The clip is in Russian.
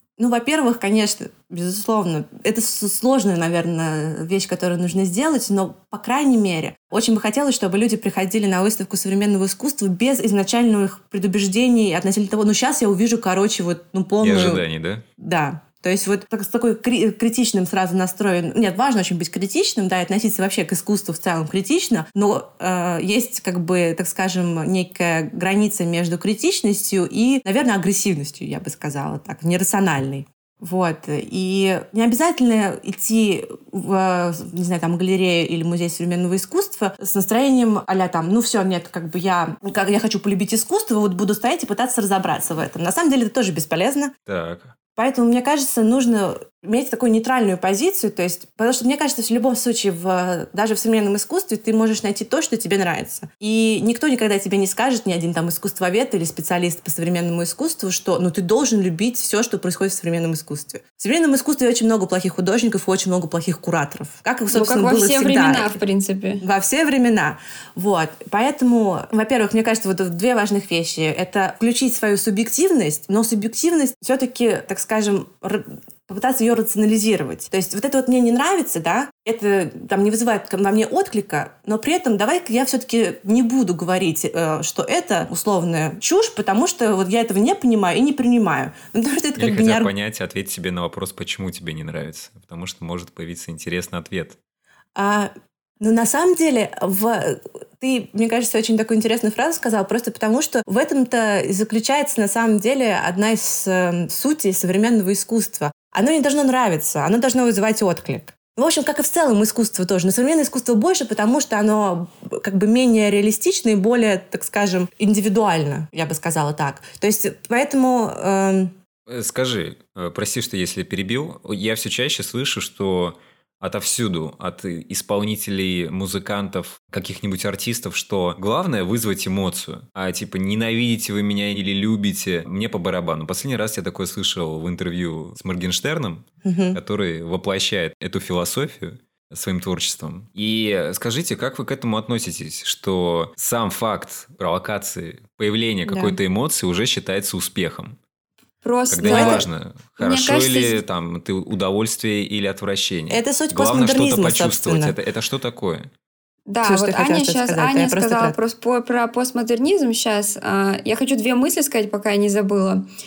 Ну, во-первых, конечно, безусловно, это сложная, наверное, вещь, которую нужно сделать, но, по крайней мере, очень бы хотелось, чтобы люди приходили на выставку современного искусства без изначальных предубеждений относительно того, ну, сейчас я увижу, короче, вот, ну, полную... И ожиданий, да? Да. То есть вот с такой критичным сразу настроен. Нет, важно очень быть критичным, да, и относиться вообще к искусству в целом критично, но э, есть как бы, так скажем, некая граница между критичностью и, наверное, агрессивностью, я бы сказала так, нерациональной. Вот. И не обязательно идти в, не знаю, там, галерею или музей современного искусства с настроением а там, ну все, нет, как бы я, как я хочу полюбить искусство, вот буду стоять и пытаться разобраться в этом. На самом деле это тоже бесполезно. Так. Поэтому, мне кажется, нужно иметь такую нейтральную позицию, то есть, потому что мне кажется, в любом случае, в, даже в современном искусстве ты можешь найти то, что тебе нравится. И никто никогда тебе не скажет, ни один там искусствовед или специалист по современному искусству, что ну ты должен любить все, что происходит в современном искусстве. В современном искусстве очень много плохих художников и очень много плохих кураторов. Как, собственно, ну, как во было все всегда. времена, в принципе. Во все времена. Вот. Поэтому, во-первых, мне кажется, вот две важных вещи. Это включить свою субъективность, но субъективность все-таки, так скажем, попытаться ее рационализировать. То есть вот это вот мне не нравится, да, это там не вызывает во мне отклика, но при этом давай-ка я все-таки не буду говорить, э, что это условная чушь, потому что вот я этого не понимаю и не принимаю. Ну, потому что это Или как хотя бы не... понять, ответить себе на вопрос, почему тебе не нравится, потому что может появиться интересный ответ. А, ну, на самом деле, в... ты, мне кажется, очень такую интересную фразу сказал, просто потому что в этом-то заключается на самом деле одна из э, сутей современного искусства оно не должно нравиться, оно должно вызывать отклик. В общем, как и в целом искусство тоже. Но современное искусство больше, потому что оно как бы менее реалистично и более, так скажем, индивидуально, я бы сказала так. То есть поэтому... Эм, э... Скажи, э, прости, что если перебил, я все чаще слышу, что отовсюду, от исполнителей, музыкантов, каких-нибудь артистов, что главное вызвать эмоцию. А типа ненавидите вы меня или любите, мне по барабану. Последний раз я такое слышал в интервью с Моргенштерном, угу. который воплощает эту философию своим творчеством. И скажите, как вы к этому относитесь, что сам факт провокации, появления да. какой-то эмоции уже считается успехом? Просто... Когда неважно, хорошо кажется, или там ты удовольствие или отвращение. Это суть Главное что-то почувствовать. Это, это что такое? Да, Все, вот Аня сейчас сказать, Аня сказала про, про постмодернизм сейчас. А, я хочу две мысли сказать, пока я не забыла.